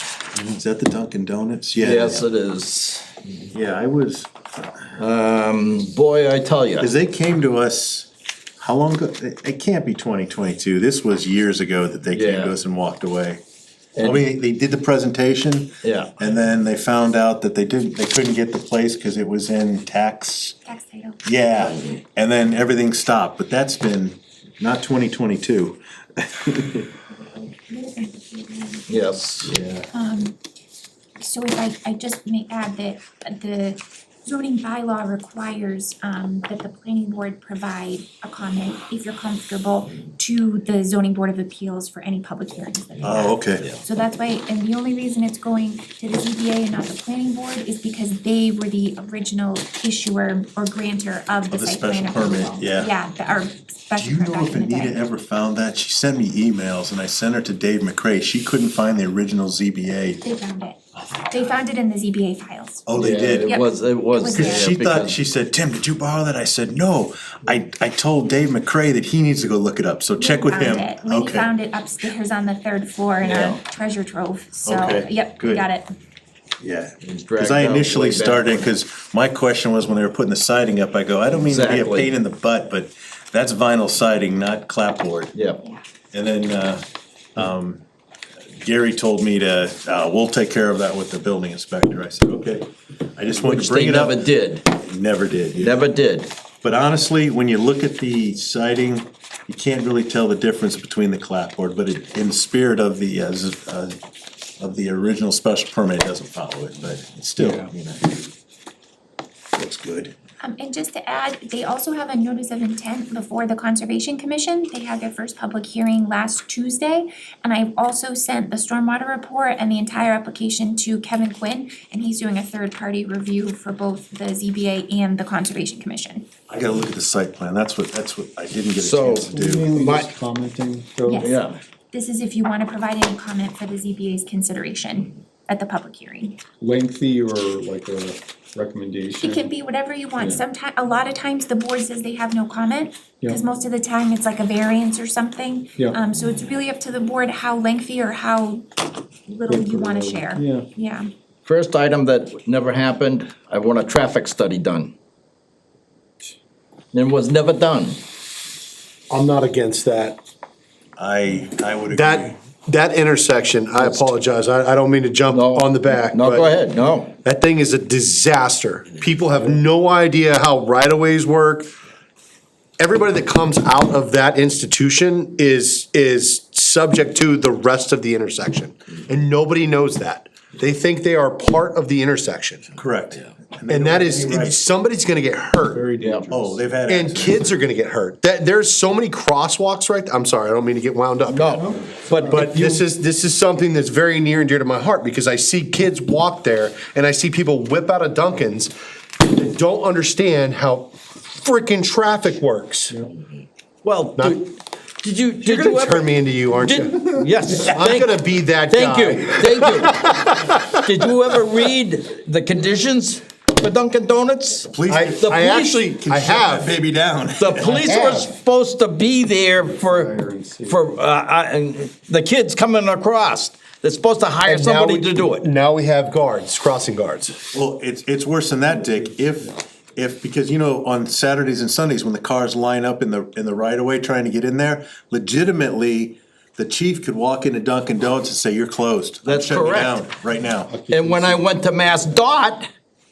is that the Dunkin' Donuts? Yeah, Yes, it is. Yeah, I was, Um, Boy, I tell you. cause they came to us, how long ago, it, it can't be twenty twenty-two, this was years ago that they came Yeah. to us and walked away. I mean, they did the presentation. Yeah. And then they found out that they didn't, they couldn't get the place because it was in tax, Tax title. yeah, and then everything stopped, but that's been not twenty twenty-two. Yes. So if I, I just may add that the zoning bylaw requires, um, that the planning board provide a comment, if you're comfortable, to the zoning board of appeals for any public hearings that they have. Oh, okay, So that's why, and the only reason it's going to the ZBA and not the planning board is because they were the original issuer or grantor of the the site plan special permit, approval. yeah. Yeah, the- our Do special you permit know back if in the day. Anita ever found that? She sent me emails and I sent her to Dave McCray. She couldn't find the original ZBA. They found it. They found it in the ZBA files. Oh, they Yeah, did. It Yep. was, it was. was there there. She thought, because- she said, Tim, did you borrow that? I said, no. I, I told Dave McCray that he needs to go look it up, so check with him. Found it. We Okay. found it upstairs on the third floor in Yeah. our treasure trove, so, Okay, yep, we good. got it. Yeah. was Cause dragged I out way initially back started, when. cause my question was when they were putting the siding up, I go, I don't mean to be a Exactly. pain in the butt, but that's vinyl siding, not clapboard. Yeah. Yeah. And then, uh, um, Gary told me to, uh, we'll take care of that with the building inspector. I said, okay. I just wanted Which to they bring it up. never did, Never did. yeah. never did. But honestly, when you look at the siding, you can't really tell the difference between the clapboard, but it, in spirit of the, uh, z- uh, of the original special permit, it doesn't follow it, but it's still, you know. Looks good. Um, and just to add, they also have a notice of intent before the Conservation Commission. They had their first public hearing last Tuesday. And I've also sent the stormwater report and the entire application to Kevin Quinn, and he's doing a third-party review for both the ZBA and the Conservation Commission. I gotta look at the site plan, that's what, that's what I didn't get a So- chance to do. My- Just commenting, so- Yes. Yeah. This is if you wanna provide any comment for the ZBA's consideration at the public hearing. lengthy or like a recommendation? It can be whatever you want. Yeah. Sometime, a lot of times the board says they have no comment, cause Yeah. most of the time it's like a variance or something. Yeah. Um, so it's really up to the board how lengthy or how little you wanna share. Yeah. Yeah, First item that never happened, I want a traffic study done. And was never done. I'm not against that. I, I would agree. That, that intersection, I apologize, I, I don't mean to jump No. on the back. No, but go ahead, no. That thing is a disaster. People have no idea how right-of-ways work. Everybody that comes out of that institution is, is subject to the rest of the intersection. And nobody knows that. They think they are part of the intersection. Correct. they And don't that have is, any rights. somebody's gonna get hurt. Very Yeah. Oh, they've had. And accidents. kids are gonna get hurt. That, there's so many crosswalks right, I'm sorry, I don't mean to get wound up. No, but, But this is, this is something that's very near and dear to my heart, because I see kids walk there, and I see people whip out of Dunkin's that don't understand how frickin' traffic works. well, Not- did did you, did you You're ever? gonna turn me into you, aren't you? Did, yes. I'm thank- gonna be that guy. Thank you, thank you. Did you ever read the conditions for Dunkin' Donuts? Please, I, the I police actually, can I shut that have, baby down. The police were supposed to be there for, for, uh, uh, and the kids coming across. They're supposed to hire And now somebody we- to do it. now we have guards, crossing guards. Well, it's, it's worse than that, Dick, if, if, because you know, on Saturdays and Sundays, when the cars line up in the, in the right of way trying to get in there, legitimately, the chief could walk into Dunkin' Donuts and say, you're closed. I'm That's shutting you down correct. Right now, And when I went to Mass Dot